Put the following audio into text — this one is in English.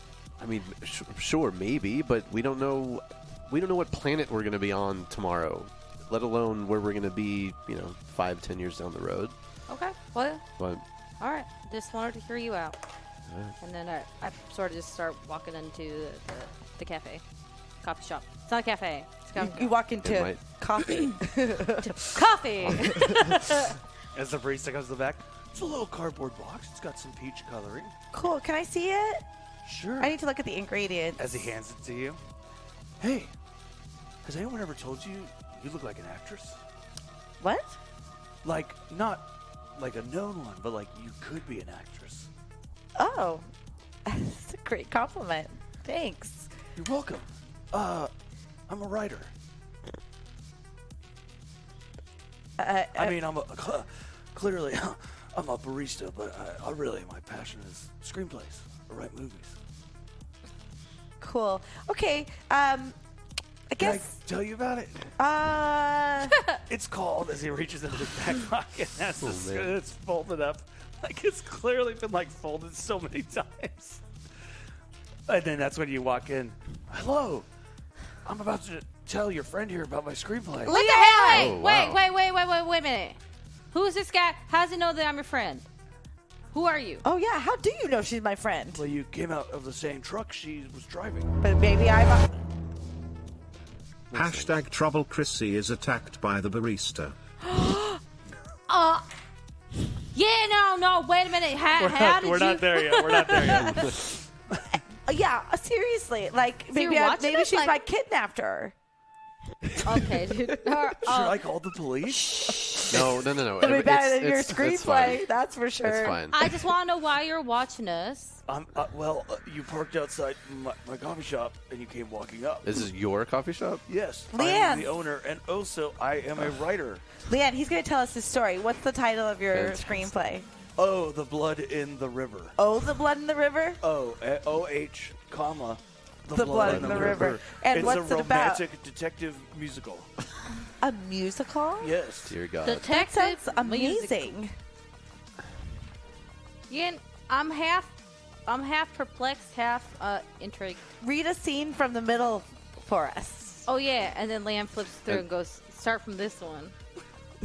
I mean, sh- sure, maybe, but we don't know. We don't know what planet we're going to be on tomorrow, let alone where we're going to be. You know, five, ten years down the road. Okay. Well, But all right. Just wanted to hear you out. And then I, I sort of just start walking into the, the, the cafe, coffee shop. It's not a cafe. It's You, got you walk into might. coffee. coffee. As the barista comes to the back, it's a little cardboard box. It's got some peach coloring. cool. Can I see it? Sure. I need to look at the ingredients. As he hands it to you, hey, has anyone ever told you you look like an actress? What? Like not like a known one, but like you could be an actress. Oh, that's a great compliment. Thanks. You're welcome. Uh, I'm a writer. Uh, I mean, I'm a cl- clearly I'm a barista, but I, I really my passion is screenplays. I write movies. cool. Okay. Um, I Can I guess. tell you about it? Uh, It's called as he reaches into his back pocket. And has this- Oh, man. it's folded up. Like it's clearly been like folded so many times. And then that's when you walk in. Hello, I'm about to tell your friend here about my screenplay. What the hell? Wait, Oh, wait, wow. wait, wait, wait, wait, wait a minute. Who's this guy? How does he know that I'm your friend? Who are you? Uh, oh yeah. How do you know she's my friend? Oh. Well, you came out of the same truck she was driving. But maybe I'm. Hashtag trouble Chrissy is attacked by the barista. Uh, yeah, no, no, wait a minute. How, how did you? there yet. We're not there yet. Uh, yeah. uh, Seriously. Like maybe. you're I, watching maybe us, she's like- my kidnapper. Okay, dude. Or, Should oh, I call the police? no, no, no, no. It'll be It's- better than your it's- it's fine. screenplay. That's for sure. It's fine. I just want to know why you're watching us. Um, uh, well, uh, you parked outside my, my coffee shop and you came walking up. This is your coffee shop. yes, Leanne. I'm the owner, and also I am a writer. Leanne, he's going to tell us his story. What's the title of your Fantastic. screenplay? Oh, the blood in the river. Oh, the blood in the river. Oh, uh, O H, comma, the, The Blood in the River. And it's what's a it about? romantic detective musical. A musical. Yes. Dear God. Detective Sounds amazing. Yeah, I'm half, I'm half perplexed, half uh, intrigued. Read a scene from the middle for us. Oh yeah, and then Lamb flips through And- and goes, "Start from this one."